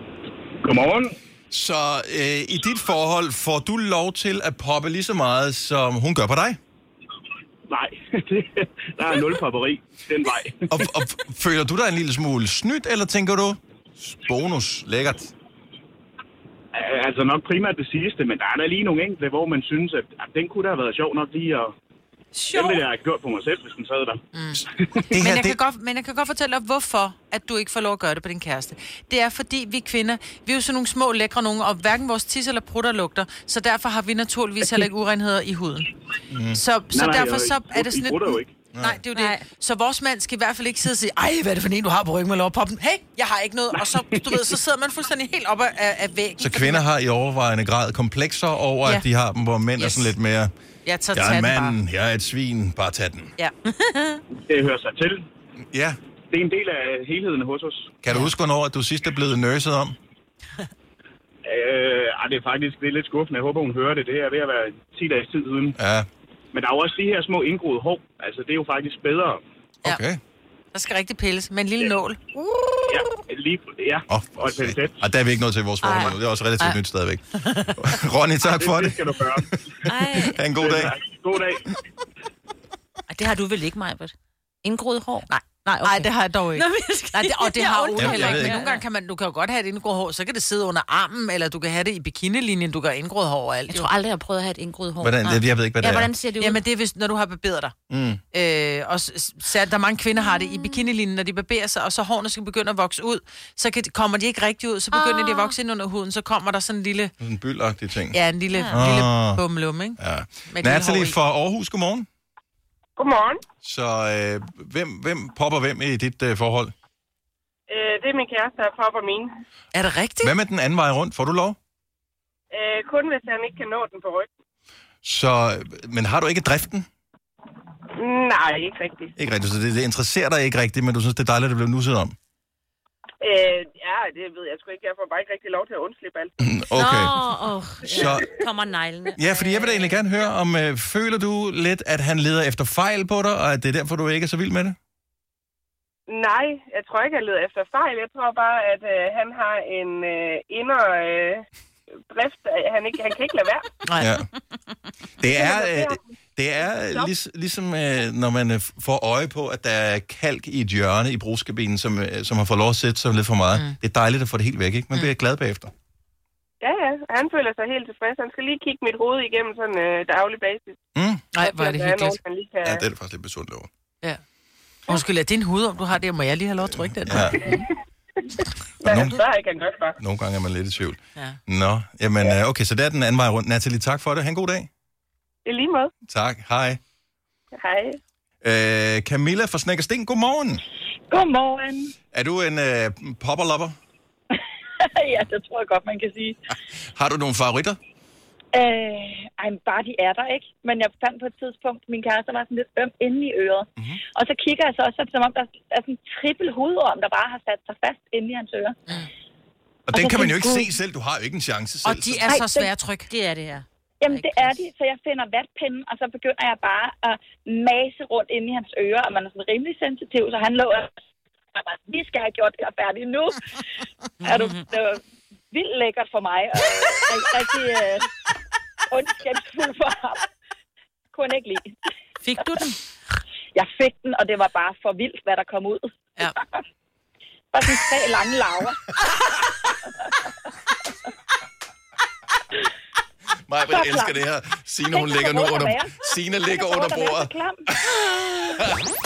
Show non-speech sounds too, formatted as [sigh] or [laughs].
Godmorgen. Så øh, i dit forhold får du lov til at poppe lige så meget, som hun gør på dig? Nej, [laughs] der er nul popperi den vej. Og, og føler du dig en lille smule snydt, eller tænker du, bonus, lækkert? Øh, Altså nok primært det sidste, men der er da lige nogle enkelte, hvor man synes, at, at den kunne da have været sjov nok lige at... Den ville jeg have gjort på mig selv, hvis den sad der. Mm. Det Men her, jeg, kan det, godt, men jeg kan godt fortælle dig, hvorfor at du ikke får lov at gøre det på din kæreste. Det er, fordi vi kvinder, vi er jo sådan nogle små, lækre nogen, og hverken vores tis eller prutter lugter, så derfor har vi naturligvis heller ikke urenheder i huden. Mm. Så, så nej, derfor og så I- er det sådan I prutter jo ikke. Nej, det er jo Nej. det. Så vores mand skal i hvert fald ikke sidde og sige, ej, hvad er det for en, du har på ryggen med lovpoppen? Hey, jeg har ikke noget. Og så, du ved, så sidder man fuldstændig helt op af, af væggen. så kvinder har i overvejende grad komplekser over, Ja. at de har dem, hvor mænd yes. er Yes. sådan lidt mere, Ja, så jeg er tag en den bare. mand, jeg er et svin, bare tag den. Ja. [laughs] Det hører sig til. Ja. Det er en del af helheden hos os. Kan du huske, hvornår at du sidst er blevet nørset om? Øh, ej, det er faktisk det er lidt skuffende. Jeg håber, hun hører det. Det er ved at være 10 dages tid siden. Ja, Men der er jo også de her små indgroede hår. Altså, det er jo faktisk bedre. Ja. okay. Ja. Der skal rigtig pilles med en lille nål. Ja, lige, ja. Oh, og et penslet. og der er vi ikke nået til i vores forhold, nu. det er også relativt nyt stadigvæk. Ronny, tak for Det, det det. skal du gøre. Ej, Ha' en god dag. God dag. Ej, det har du vel ikke, Majbert? Indgroet hår? Nej. Nej, okay. Nej, det har jeg dog ikke. Nå, men jeg skal... Nej, det, og det har Jeg Ole jeg heller ved ikke. Men ikke. nogle gange kan man, du kan jo godt have et indgrået hår, så kan det sidde under armen, eller du kan have det i bikinilinjen, du kan have indgrået hår og alt. Jeg Jo. tror aldrig, jeg har prøvet at have et indgroet hår. Hvordan, Nej. jeg ved ikke, hvad det ja, er. hvordan ser det ud? Jamen det er hvis, når du har barberet dig. Mm. Øh, og s- så, er der er mange kvinder har det i bikinilinjen, når de barberer sig, og så hårene skal begynde at vokse ud, så kan, de- kommer de ikke rigtig ud, så begynder de at vokse ind under huden, så kommer der sådan en lille, Sådan en byldagtig ting. ja, en lille, Ah. lille bumlum, ikke? Ja. Med et lille Natalie hår i. fra Aarhus, godmorgen. Godmorgen. Så øh, hvem, hvem popper hvem i dit øh, forhold? Øh, det er min kæreste, der popper mine. Er det rigtigt? Hvad med den anden vej rundt? Får du lov? Øh, kun hvis han ikke kan nå den på ryggen. Så, øh, men har du ikke driften? Nej, ikke rigtigt. Ikke rigtigt, så det, det interesserer dig ikke rigtigt, men du synes, det er dejligt, at det blev nusset om. Øh, ja, det ved jeg sgu ikke. Jeg får bare ikke rigtig lov til at undslippe alt. Okay. Nå, oh, Så, kommer neglene. ja, fordi jeg vil da egentlig gerne høre, om øh, føler du lidt, at han leder efter fejl på dig, og at det er derfor, du ikke er så vild med det? Nej, jeg tror ikke, jeg leder efter fejl. Jeg tror bare, at øh, han har en øh, indre øh, drift. at Han, ikke, han kan ikke lade være. Nej. Ja. Det er, Det er øh, Det er lig, ligesom, øh, når man øh, får øje på, at der er kalk i et hjørne i brugskabinen, som, øh, som har fået lov at sætte sig lidt for meget. Mm. Det er dejligt at få det helt væk, ikke? Man bliver glad bagefter. Ja, ja. Han føler sig helt tilfreds. Han skal lige kigge mit hoved igennem sådan øh, daglig basis. Mm. Nej, hvor er det Der er nogen, hyggeligt. man lige kan... Ja, det er det faktisk lidt besundt over. Ja. Undskyld, er det en hudorm, du har der? Må jeg lige have lov at trykke den? Ja. Hvad Nogen- han så ikke kan gøre for. Nogle gange er man lidt i tvivl. Ja. Nå, jamen, øh, okay, så det er den anden vej rundt. Natalie, tak for det. Ha' en god dag. I lige måde. Tak. Hej. Hej. Øh, Camilla fra Snæk og Sten, godmorgen. Godmorgen. Er du en øh, popperlopper? [laughs] ja, det tror jeg godt, man kan sige. Har du nogle favoritter? Øh, ej, men bare de er der, ikke? Men jeg fandt på et tidspunkt, min kæreste var sådan lidt øm inde i øret. Mm-hmm. Og så kigger jeg så også, som om der er sådan en trippel hovedorm, der bare har sat sig fast inde i hans øre. Og den Altså, kan man jo det ikke er se selv. Du har jo ikke en chance selv. Og de er Ej, så den- svære at trykke. Det er det her. Jamen, Ej, det er de, så jeg finder vatpinden, og så begynder jeg bare at mase rundt inde i hans ører, og man er sådan rimelig sensitiv, så han lå og jeg bare, vi skal have gjort det her færdigt nu. er du, det var vildt lækkert for mig, og rigtig, rigtig øh, ondskabsfuld for ham. Kunne han ikke lide. Fik du den? Jeg fik den, og det var bare for vildt, hvad der kom ud. Ja. Bare sådan tre lange laver. Maja, [laughs] så jeg elsker klam. det her. Signe, Den hun kan ligger nu der både under... være. Signe ligger Den er under der med, bordet. så klam.